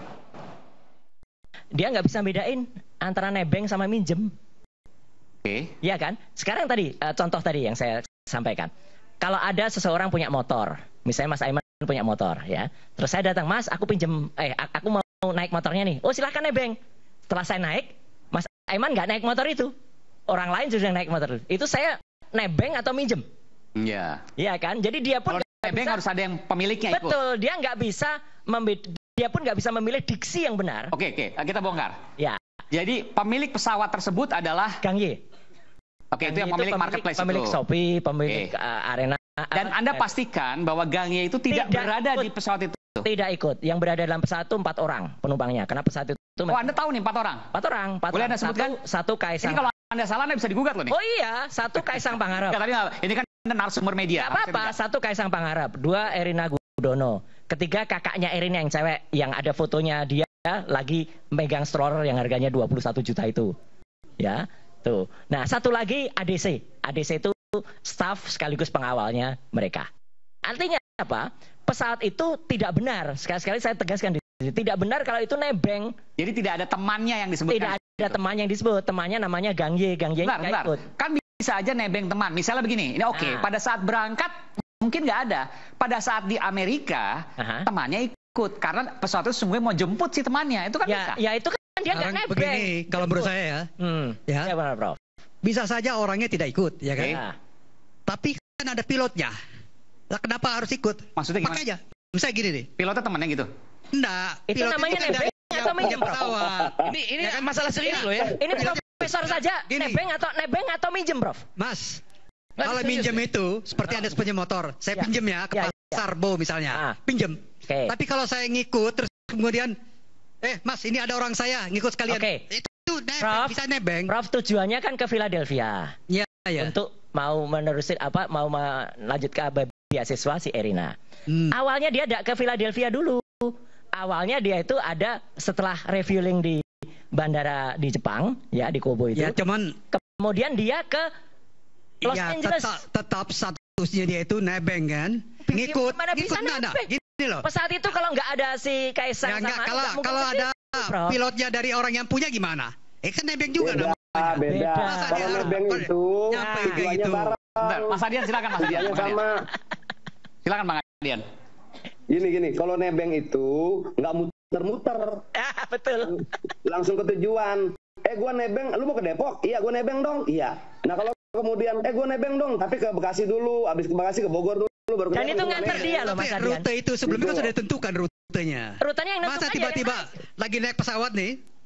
Dia nggak bisa bedain antara nebeng sama minjem. Oke. Iya kan? Sekarang tadi uh, contoh tadi yang saya sampaikan. Kalau ada seseorang punya motor, misalnya Mas Aiman punya motor ya. Terus saya datang, "Mas, aku pinjem eh aku mau naik motornya nih." "Oh, silahkan nebeng." Setelah saya naik, Mas Aiman nggak naik motor itu. Orang lain sudah naik motor. Itu saya nebeng atau minjem? Iya. Iya kan? Jadi dia pun Kalau nebeng bisa, harus ada yang pemiliknya ikut. Betul, dia nggak bisa dia pun nggak bisa memilih diksi yang benar. Oke, oke. Kita bongkar. Ya, Jadi pemilik pesawat tersebut adalah Kang Y. Oke, itu yang pemilik marketplace pemilik itu. Shopee, pemilik uh, arena. Dan apa- Anda pastikan bahwa gangnya itu tidak, Tidak berada ikut. di pesawat itu. tidak ikut. Yang berada dalam pesawat itu empat orang penumpangnya. Karena pesawat itu Oh, Anda tahu nih empat orang. empat orang. Empat Boleh orang. Anda sebutkan? Satu, satu Ini Kaisang. kalau Anda salah Anda bisa digugat loh nih. Oh iya, satu Kaisang Pangarep. Nggak- ini kan Anda narasumber media. Gak apa-apa, satu Kaisang Pangarep, dua Erina Gudono, ketiga kakaknya Erina yang cewek yang ada fotonya dia lagi megang stroller yang harganya 21 juta itu. Ya, tuh. Nah, satu lagi ADC. ADC itu staff sekaligus pengawalnya mereka. Artinya apa? Pesawat itu tidak benar. Sekali-sekali saya tegaskan di sini, tidak benar kalau itu nebeng. Jadi tidak ada temannya yang disebutkan. Tidak ada teman yang disebut. Temannya namanya Gang Y. Gang Y Bentar, bentar. ikut. Kan bisa aja nebeng teman. Misalnya begini, ini oke. Nah. Pada saat berangkat mungkin nggak ada. Pada saat di Amerika Aha. temannya ikut karena pesawat itu sungguhnya mau jemput si temannya. Itu kan bisa. Ya, ya itu kan dia nggak nebeng. begini, kalau menurut saya ya, Hmm, Ya. ya benar, Prof. bisa saja orangnya tidak ikut, ya kan? Nah, Tapi kan ada pilotnya. Lah kenapa harus ikut? Maksudnya gimana? Makanya, misalnya gini nih. Pilotnya temannya gitu. Enggak, Itu pilot namanya kan nebeng yang atau minjem, pesawat. Ini ini masalah serius loh ya. Ini profesor saja Gini. nebeng atau nebeng atau minjem, Prof? Mas, Nggak, kalau minjem ya? itu seperti Anda punya motor, saya Ya. pinjem ya ke Ya, ya. pasar Bo misalnya. Ah. Pinjem. Oke. Tapi kalau saya ngikut terus kemudian eh Mas, ini ada orang saya ngikut sekalian. Oke. Itu nebeng, Prof. bisa nebeng. Prof tujuannya kan ke Philadelphia Iya, ya. untuk mau menerusin apa mau melanjutkan be- beasiswa si Erina. Hmm. Awalnya dia tidak ke Philadelphia dulu. Awalnya dia itu ada setelah refueling di bandara di Jepang ya di Kobo itu. Ya, cuman Kemudian dia ke Los ya, Angeles. tetap, tetap statusnya dia itu nebeng kan. Ngikut, ngikut nebeng? Gini loh. Pesawat itu kalau nggak ada si Kaisang Ya enggak, sama kalau nggak mungkin kalau ada Prof. pilotnya dari orang yang punya gimana? Eh kan nebeng juga beda, namanya. beda. Beda. Masa Kalau dia nebeng itu nyampe kayak tujuannya gitu. Bentar, Mas Adian silakan Mas Adian. Tujuannya Mas Adian. sama. Silakan Bang Adian. Gini gini, kalau nebeng itu nggak muter-muter, Ah, betul. langsung ke tujuan. Eh gua nebeng, lu mau ke Depok? Iya, gua nebeng dong. Iya. Nah kalau kemudian eh gua nebeng dong, tapi ke Bekasi dulu, habis ke Bekasi ke Bogor dulu Dan itu nganter dia loh Mas Adian. rute itu sebelumnya kan sudah ditentukan rutenya. Rutenya yang Masa tiba-tiba naik. lagi naik pesawat nih,